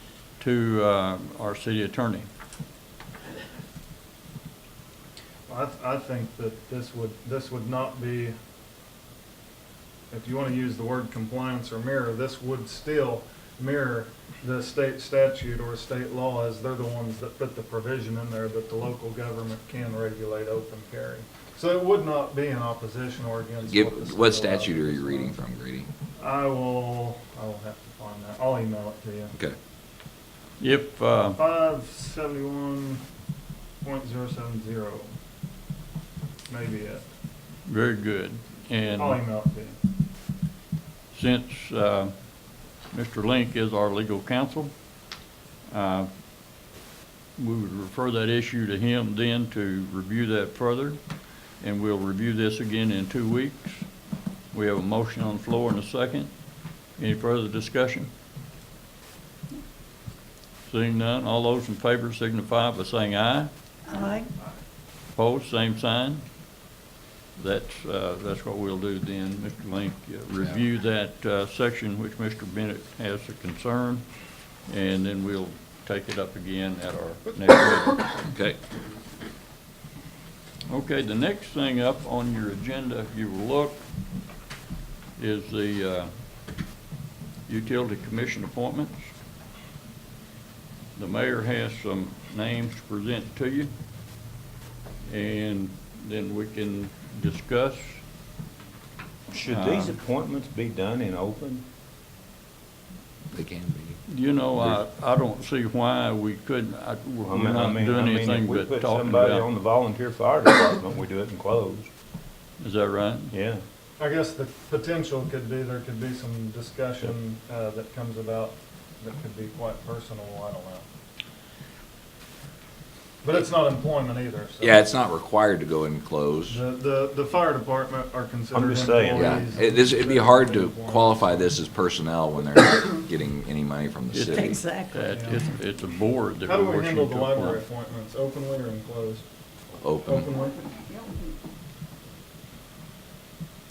to uh, our city attorney? I, th- I think that this would, this would not be, if you want to use the word compliance or mirror, this would still mirror the state statute or state law as they're the ones that put the provision in there that the local government can regulate open carry. So it would not be in opposition or against. Give, the what state allows. statute are you reading from, Grady? I will, I will have to find that. I'll email it to you. Okay. If, uh, Five seventy-one point zero seven zero. Maybe it. very good. I'll And email it to you. since uh, Mr. Link is our legal counsel, uh, we would refer that issue to him then to review that further, and we'll review this again in two weeks. We have a motion on the floor and a second. Any further discussion? Seeing none, all those in favor signify by saying aye. Aye. Opposed, same sign. That's, uh, that's what we'll do then, Mr. Link. uh, Review that uh, section which Mr. Bennett has a concern, and then we'll take it up again at our next meeting. Okay. Okay, the next thing up on your agenda, if you will look, is the uh, utility commission appointments. The mayor has some names to present to you, and then we can discuss. Should these Uh, appointments be done in open? They can be. You know, I, I don't see why we couldn't, I- we're I mean- I not mean- I doing mean, if anything we but put talking Somebody on about, the volunteer fire department, we do it in closed, is that right? yeah. I guess the potential could be, there could be some discussion uh, that comes about that could be quite personal, I don't know. But it's not employment either, so. Yeah, it's not required to go in closed. The, the, the fire department are considered just saying. Yeah, employees. it, this, it'd be hard to Employees. qualify this as personnel when they're not getting any money from the It- city. Exactly. That, it's, it's a board that we're How do we working handle the to library appoint. appointments, openly or enclosed? Open. Openly?